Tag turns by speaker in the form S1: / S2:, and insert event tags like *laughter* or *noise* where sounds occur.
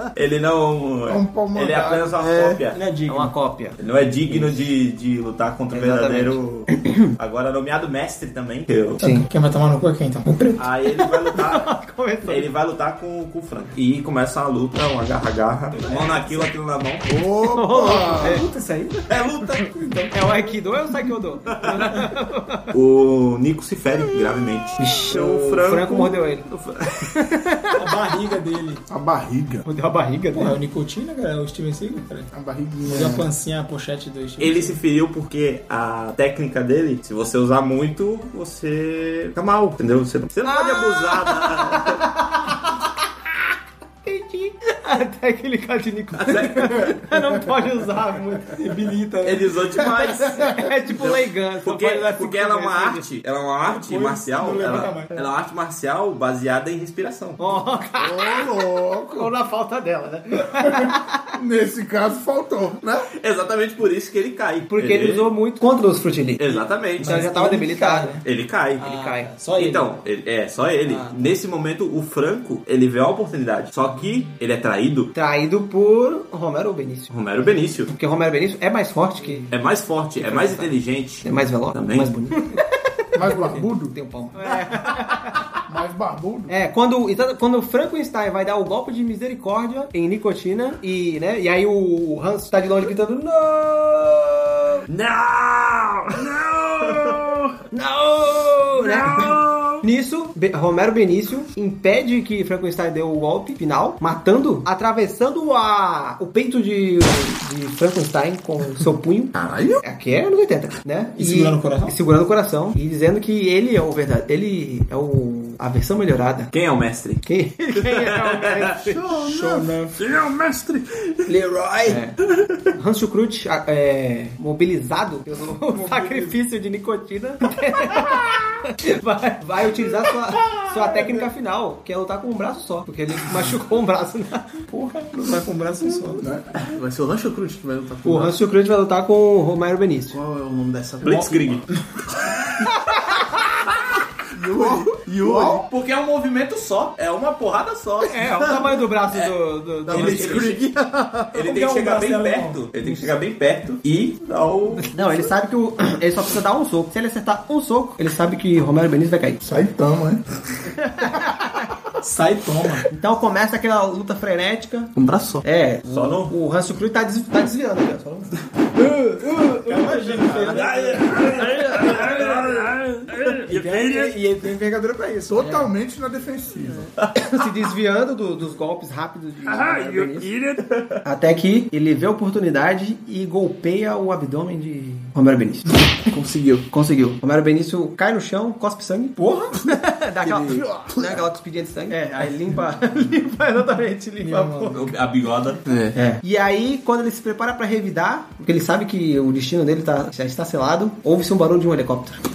S1: Ele não.
S2: É um pau
S1: ele é
S2: mandado.
S1: apenas uma cópia.
S3: é
S4: É uma cópia. *laughs*
S1: Ele não é digno de, de lutar contra o
S5: Exatamente.
S1: verdadeiro. Agora nomeado mestre também. que eu-
S3: Sim. Quem vai tomar no cu é quem, então? O preto.
S1: Aí ele vai *laughs* lutar.
S4: Começou.
S1: ele vai lutar com, com o Frank. E começa a luta, um agarra-garra. Mão naquilo, aquilo na mão.
S4: *laughs*
S3: Puta, isso aí?
S1: É luta!
S4: É o Aikido ou é o
S1: *laughs*
S4: Saikido?
S1: O Nico se fere gravemente. o Franco,
S4: Franco mordeu ele.
S1: O Fra-
S3: A barriga dele.
S2: A barriga.
S4: Mordeu a barriga
S3: Pô, é
S4: dele.
S3: o Nicotina, cara. É o Steven Seagal, cara.
S2: A barriguinha.
S3: Deu a pancinha, a pochete do Steven
S1: Ele se feriu porque a técnica dele, se você usar muito, você fica mal, entendeu? Você não, você não pode abusar da
S4: Entendi. Até aquele cara de *laughs* Nico. Não pode usar muito. Debilita. né?
S1: Ele usou demais.
S4: É tipo Leigan. só
S1: Porque,
S4: pode usar
S1: porque
S4: cinco
S1: ela é uma
S4: vezes.
S1: arte, ela é uma
S4: né?
S1: arte marcial, ela, ela é uma arte marcial baseada em respiração.
S4: Ó,
S2: Ô, louco.
S4: Ou na falta dela, né?
S2: Nesse caso faltou, né?
S1: Exatamente por isso que ele cai.
S4: Porque ele usou muito contra os frutilis.
S1: Exatamente.
S4: Então ele já tava debilitado.
S3: né?
S1: Ele cai.
S4: Ele cai. Ah.
S3: Só ele.
S1: Então, ele- é, só ele. Nesse momento, o Franco, ele vê a oportunidade. Só que ele é traído
S4: Traído por Romero Benício.
S1: Romero Benício.
S4: Porque Romero Benício é mais forte que.
S1: É mais forte, é mais inteligente.
S4: É mais veloz,
S1: Também.
S4: mais bonito.
S2: Mais barbudo.
S4: Tem um pau.
S3: É.
S2: Mais barbudo.
S4: É, quando, exata- quando o Frankenstein vai dar o golpe de misericórdia em nicotina e, né, e aí o Hans tá de longe gritando Não!
S1: Não!
S4: *laughs*
S1: Não!
S4: Não! Não! Nisso, Be- Romero Benício impede que Frankenstein dê o golpe final, matando, atravessando a, o peito de, de Frankenstein com o seu punho.
S2: Caralho.
S4: Aqui é anos 80, né?
S3: E segurando o coração?
S4: E segurando o coração. E dizendo que ele é o verdade. Ele é o. a versão melhorada.
S1: Quem é o mestre?
S4: Quem, quem *laughs* é o mestre?
S2: Show, né?
S3: Leroy.
S4: Hans Schukrut, É. a- é, mobilizado pelo sacrifício de nicotina, *laughs* vai, vai utilizar sua, sua técnica final, que é lutar com um braço só, porque ele machucou um braço. Né?
S3: Porra, não vai com o braço só.
S6: Vai ser o Lancha Cruz que vai lutar com
S4: O Hans Schukrut vai lutar com o Romero Benício.
S6: Qual é o nome dessa
S1: Blitzkrieg.
S4: *laughs*
S2: Uou.
S1: Porque é um movimento só, é uma porrada só.
S4: É, olha o tamanho do braço do, do, do
S1: Ele, ele, ele
S4: um
S1: tem que chegar bem perto. Ele tem que chegar bem perto e dar o.
S4: Não, ele sabe que o, *clears throat* ele só precisa dar um soco. Se ele acertar um soco, ele sabe que Romero Benício vai cair.
S2: Saitama, hein?
S3: Sai, toma.
S4: Então começa aquela luta frenética.
S6: Um braço só.
S4: É,
S1: Só no.
S4: o Hans Schukrut tá, des, tá desviando. Né? Só não-
S3: E tem, e ele tem envergadura pra isso.
S2: Totalmente na defensiva.
S4: *laughs* se desviando do- dos golpes rápidos
S1: Ah,
S4: de Romero Benício. Até que ele vê a oportunidade e golpeia o abdômen de Romero Benício.
S6: Conseguiu.
S4: Conseguiu. Romero Benício cai no chão, cospe sangue. Porra! *laughs* Dá aquela, *laughs* dá aquela cuspidinha de sangue. É, aí limpa, *laughs* limpa exatamente,
S3: é
S4: limpa a porra.
S1: A
S4: *laughs*
S1: bigoda.
S4: É. E aí, quando ele se prepara pra revidar, porque ele sabe que o destino dele tá, já está selado, ouve-se um barulho de um helicóptero.